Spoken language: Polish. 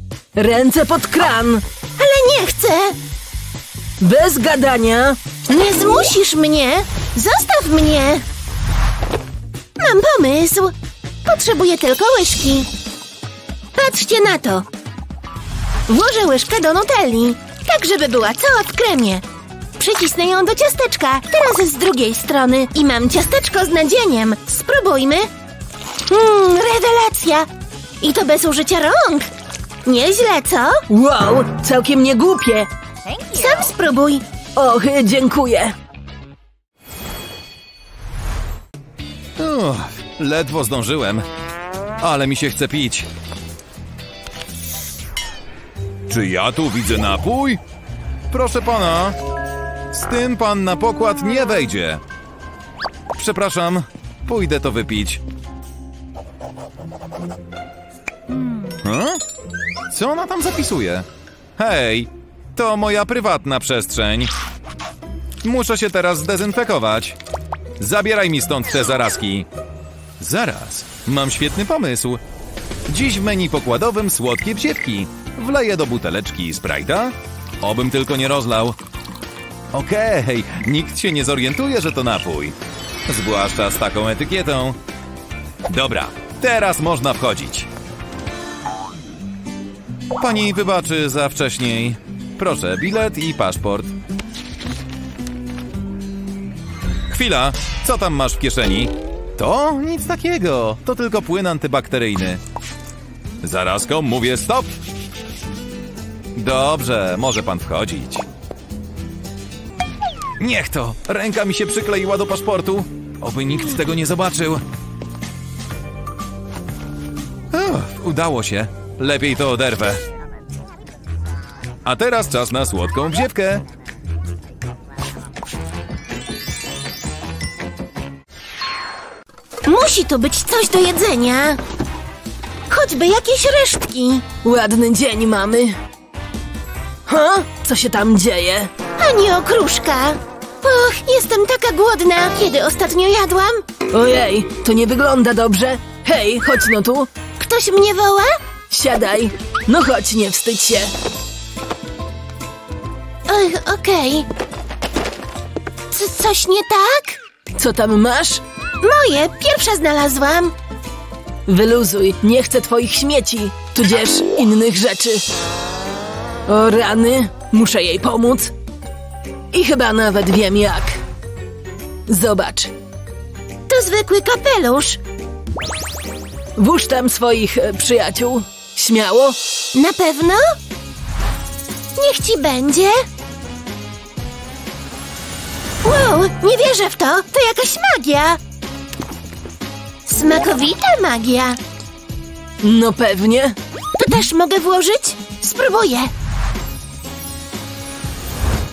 Ręce pod kran. Ale nie chcę! Bez gadania. Nie zmusisz mnie! Zostaw mnie! Mam pomysł! Potrzebuję tylko łyżki. Patrzcie na to! Włożę łyżkę do nutelli, tak żeby była cała w kremie. Przycisnę ją do ciasteczka, teraz z drugiej strony i mam ciasteczko z nadzieniem. Spróbujmy. Mmm, rewelacja! I to bez użycia rąk. Nieźle, co? Wow, całkiem nie głupie. Sam spróbuj. Och, dziękuję. Uff, ledwo zdążyłem. Ale mi się chce pić. Czy ja tu widzę napój? Proszę pana, z tym pan na pokład nie wejdzie. Przepraszam, pójdę to wypić. Hm? Co ona tam zapisuje? Hej, to moja prywatna przestrzeń. Muszę się teraz zdezynfekować. Zabieraj mi stąd te zarazki. Zaraz, mam świetny pomysł. Dziś w menu pokładowym słodkie wsiewki. Wleję do buteleczki Sprite'a. Obym tylko nie rozlał. Okej, nikt się nie zorientuje, że to napój. Zwłaszcza z taką etykietą. Dobra, teraz można wchodzić. Pani wybaczy za wcześniej. Proszę, bilet i paszport. Chwila, co tam masz w kieszeni? To nic takiego, to tylko płyn antybakteryjny. Zarazką mówię stop. Dobrze, może pan wchodzić. Niech to, ręka mi się przykleiła do paszportu. Oby nikt tego nie zobaczył. Uff, udało się. Lepiej to oderwę. A teraz czas na słodką wziewkę. Musi tu być coś do jedzenia. Choćby jakieś resztki. Ładny dzień mamy. Ha? Co się tam dzieje? Ani okruszka. Och, jestem taka głodna. Kiedy ostatnio jadłam? Ojej, to nie wygląda dobrze. Hej, chodź no tu. Ktoś mnie woła? Siadaj. No chodź, nie wstydź się. Ach, okej. Co- Coś nie tak? Co tam masz? Moje, pierwsza znalazłam. Wyluzuj, nie chcę twoich śmieci, tudzież innych rzeczy. O rany, muszę jej pomóc. I chyba nawet wiem jak. Zobacz, To zwykły kapelusz. włóż tam swoich e, przyjaciół. Śmiało. Na pewno? Niech ci będzie. Wow, nie wierzę w to. To jakaś magia. Smakowita magia. No pewnie. To też mogę włożyć? Spróbuję.